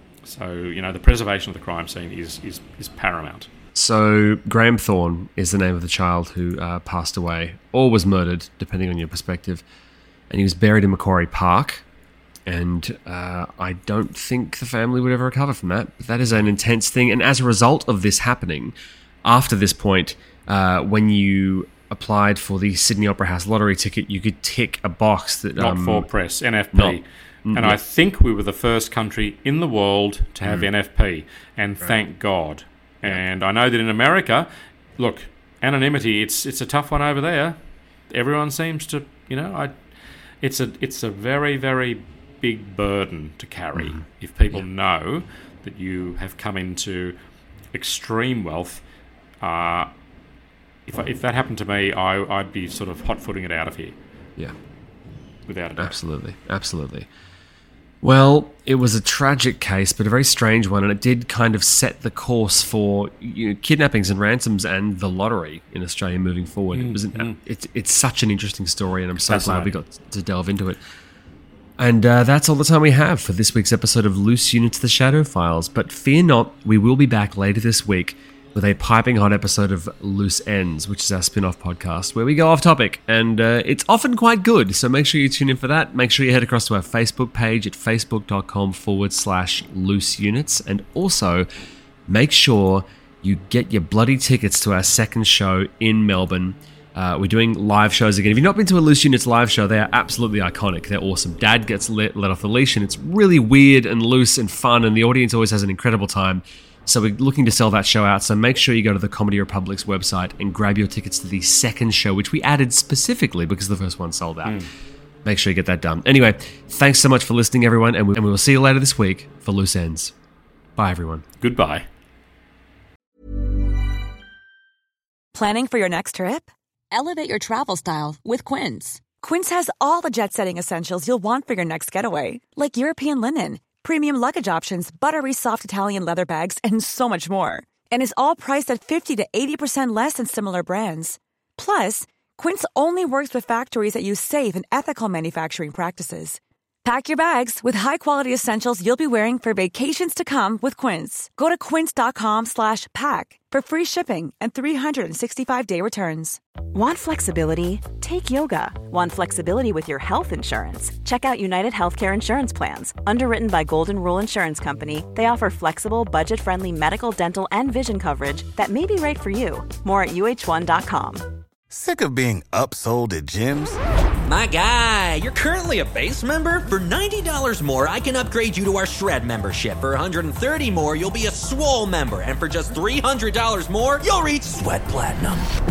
So, you know, the preservation of the crime scene is, is, is paramount. So Graeme Thorne is the name of the child who uh, passed away or was murdered, depending on your perspective, and he was buried in Macquarie Park. And uh, I don't think the family would ever recover from that. But that is an intense thing. And as a result of this happening, after this point, uh, when you applied for the Sydney Opera House lottery ticket, you could tick a box that Not um, for press, NFP. not- mm, and yeah. I think we were the first country in the world to have NFP, and thank God. And I know that in America, look, anonymity, it's it's a tough one over there. Everyone seems to, you know, I, it's a it's a very very big burden to carry if people know that you have come into extreme wealth. Uh, if, I, if that happened to me, I, I'd be sort of hot footing it out of here yeah. without a doubt. Absolutely, absolutely. Well, it was a tragic case, but a very strange one, and it did kind of set the course for you know, kidnappings and ransoms and the lottery in Australia moving forward. It was an, it's it's such an interesting story, and I'm so glad we got to delve into it. And uh, that's all the time we have for this week's episode of Loose Units The Shadow Files. But fear not, we will be back later this week with a piping hot episode of Loose Ends, which is our spin off podcast where we go off topic. And uh, it's often quite good. So make sure you tune in for that. Make sure you head across to our Facebook page at facebook.com forward slash loose units. And also make sure you get your bloody tickets to our second show in Melbourne. Uh, we're doing live shows again. If you've not been to a Loose Units live show, they are absolutely iconic. They're awesome. Dad gets let, let off the leash, and it's really weird and loose and fun, and the audience always has an incredible time. So we're looking to sell that show out. So make sure you go to the Comedy Republic's website and grab your tickets to the second show, which we added specifically because the first one sold out. Hmm. Make sure you get that done. Anyway, thanks so much for listening, everyone, and we, and we will see you later this week for Loose Ends. Bye, everyone. Goodbye. Planning for your next trip? Elevate your travel style with Quince. Quince has all the jet setting essentials you'll want for your next getaway, like European linen, premium luggage options, buttery soft Italian leather bags, and so much more. And is all priced at 50 to 80% less than similar brands. Plus, Quince only works with factories that use safe and ethical manufacturing practices. Pack your bags with high-quality essentials you'll be wearing for vacations to come with Quince. Go to quince.com slash pack for free shipping and 365-day returns. Want flexibility? Take yoga. Want flexibility with your health insurance? Check out United Healthcare Insurance Plans. Underwritten by Golden Rule Insurance Company, they offer flexible, budget friendly medical, dental, and vision coverage that may be right for you. More at uh1.com. Sick of being upsold at gyms? My guy, you're currently a base member. For $90 more, I can upgrade you to our Shred membership. For $130 more, you'll be a Swole member. And for just $300 more, you'll reach Sweat Platinum.